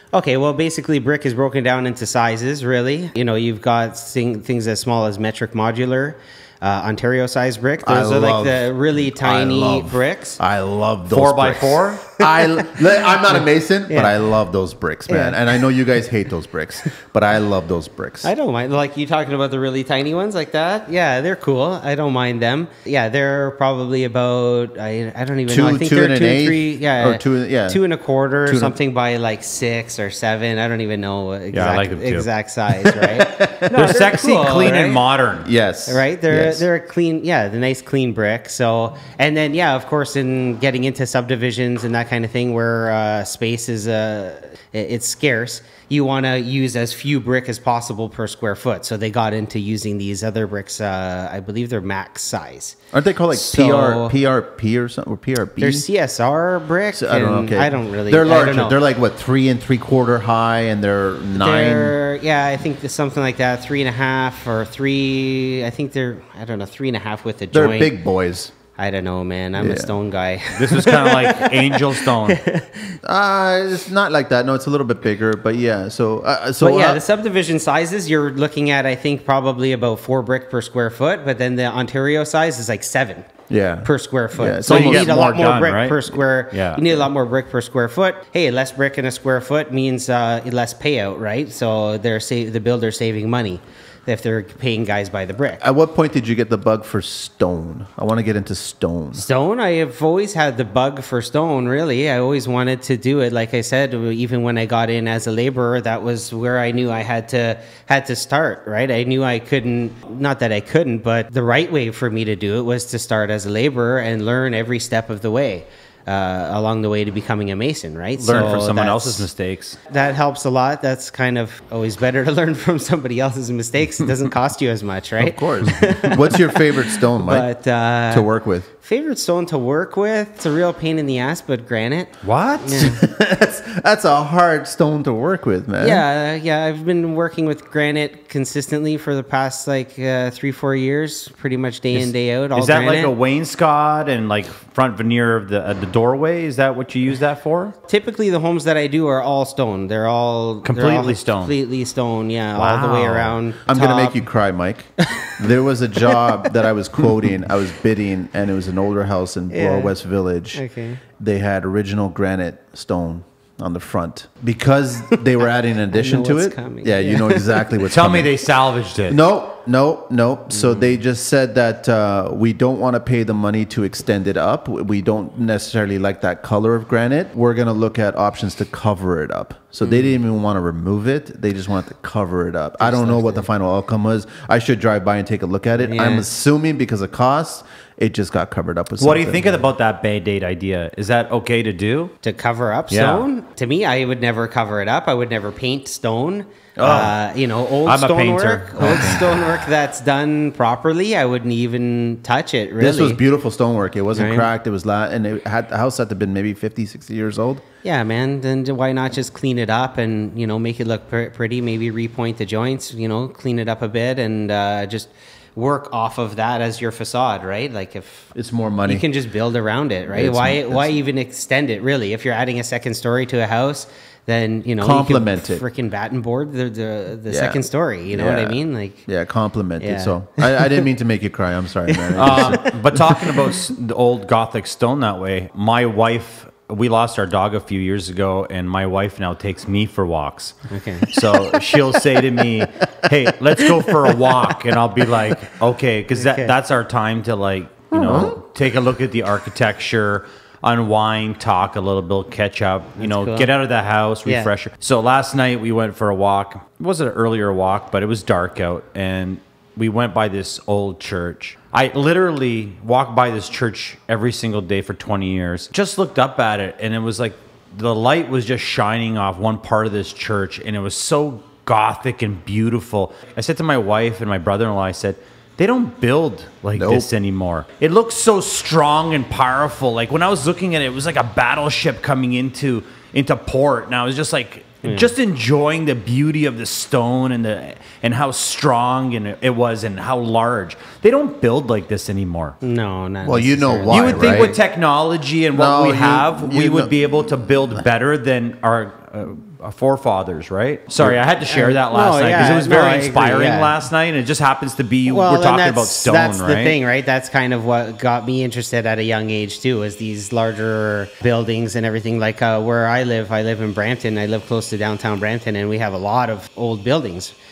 Okay, well, basically, brick is broken down into sizes, really. You know, you've got thing, things as small as metric modular, uh, Ontario size brick. I Those are love- like the really tiny I love- bricks. I love those Four by bricks. four? I I'm not a mason, but I love those bricks, man. Yeah. And I know you guys hate those bricks, but I love those bricks. I don't mind. Like you talking about the really tiny ones like that? Yeah, they're cool. I don't mind them. Yeah, they're probably about I, I don't even Two- know. I think two they're and an two eighth? three. Yeah, Or two- yeah. two and a quarter, Two or and a- something by like six or seven. I don't even know exact, like them too. exact size. Right? No, They're sexy, cool, clean, right? and modern. yes, right they're Yes. they're a clean yeah the nice clean brick so and then yeah of course in getting into subdivisions and that kind of thing where uh, space is uh, it's scarce you want to use as few brick as possible per square foot so they got into using these other bricks uh, i believe they're max size Aren't they called like So- PR, PRP or something or PRB? they're csr brick I don't know. Okay, i don't really They're larger. know. They're like what three and three quarter high, and they're nine. They're, yeah, I think something like that, three and a half or three. I think they're, I don't know, three and a half with the they're joint. big boys. I don't know, man. I'm Yeah. a stone guy. This is kind of like Angelstone. Uh, it's not like that. No, it's a little bit bigger, but yeah. So, uh, so But yeah, uh, the subdivision sizes you're looking at, I think probably about four brick per square foot. But then the Ontario size is like seven. Yeah. per square foot. Yeah, it's so you need a lot more more done, brick right? per square. Yeah. you need a lot more brick per square foot. Hey, less brick in a square foot means uh, less payout, right? So they're sa- the builder's saving money if they're paying guys by the brick. at what point did you get the bug for stone? I want to get into stone. Stone, I have always had the bug for stone, really. I always wanted to do it. Like I said, even when I got in as a laborer, that was where I knew I had to had to start, right? I knew I couldn't not that I couldn't, but the right way for me to do it was to start as a laborer and learn every step of the way. Uh, along the way to becoming a mason, right? Learn So from someone else's mistakes. That helps a lot. That's kind of always better to learn from somebody else's mistakes. It doesn't cost you as much, right? Of course. What's your favorite stone, Mike, But uh, to work with? Favorite stone to work with? It's a real pain in the ass, but granite. What? That's a hard stone to work with, man. Yeah, yeah. I've been working with granite consistently for the past like uh, three, four years, pretty much day in, day out. All Is that granite. like a wainscot and like front veneer of the uh, the doorway? Is that what you use that for? Typically, the homes that I do are all stone. They're all they're Completely all stone. Completely stone. Yeah, all the way around. I'm gonna make you cry, Mike. there was a job that I was quoting, I was bidding, and it was an older house in Yeah. Bloor West Village. Okay. They had original granite stone on the front because they were adding an addition to what's it. coming, Yeah, you know exactly what's Tell coming. me they salvaged it. No, no, no. So Mm. they just said that uh, we don't want to pay the money to extend it up. We don't necessarily like that color of granite. We're going to look at options to cover it up. So Mm. they didn't even want to remove it. They just wanted to cover it up. I don't know what the final outcome was. I should drive by and take a look at it. I'm assuming because of cost, it just got covered up with stone. What do you something. think about that Band-Aid idea? Is that okay to do? to cover up Yeah. stone. To me, I would never cover it up. I would never paint stone. Uh, you know, old Oh. I'm stonework, old stonework that's done properly. I wouldn't even touch it. Really, This was beautiful stonework. It wasn't Right. cracked. It was la- and it had the house had to have been maybe 50, 60 years old. Yeah, man. Then why not just clean it up and you know make it look pr- pretty? Maybe repoint the joints. You know, clean it up a bit and uh, just work off of that as your facade, right? Like if It's more money. you can just build around it, right? It's- why it's- why even extend it? Really, if you're adding a second story to a house, then you know Complement you it. Freaking batten board the the, the Yeah. second story. You know what I mean? Like yeah, compliment it. So I, I didn't mean to make you cry. I'm sorry, man. Um, but talking about the old Gothic stone that way, my wife, we lost our dog a few years ago, and my wife now takes me for walks. Okay. So she'll say to me, "Hey, let's go for a walk," and I'll be like, "Okay," because Okay. that that's our time to like you know uh-huh. take a look at the architecture. Unwind, talk a little bit, catch up, you know, cool. get out of the house, Yeah. refresh. So last night we went for a walk. It wasn't an earlier walk, but it was dark out, and we went by this old church. I literally walked by this church every single day for 20 years. Just looked up at it, and it was like the light was just shining off one part of this church, and it was so gothic and beautiful. I said to my wife and my brother in law, I said, they don't build like Nope. this anymore. It looks so strong and powerful. Like when I was looking at it, it was like a battleship coming into into port, and I was just like just enjoying the beauty of the stone and the and how strong and it was and how large. They don't build like this anymore. no, not Well, you know necessarily. why. you would think right? with technology and what No, we you- have, we you would be able to build better than our uh, forefathers, right? Sorry, I had to share that no, last night because yeah, it was no, very agree, inspiring yeah. last night, and it just happens to be Well, we're talking about stone, That's right? the thing, right? That's kind of what got me interested at a young age too. Is these larger buildings and everything. Like uh, where I live, I live in Brampton. I live close to downtown Brampton, and we have a lot of old buildings.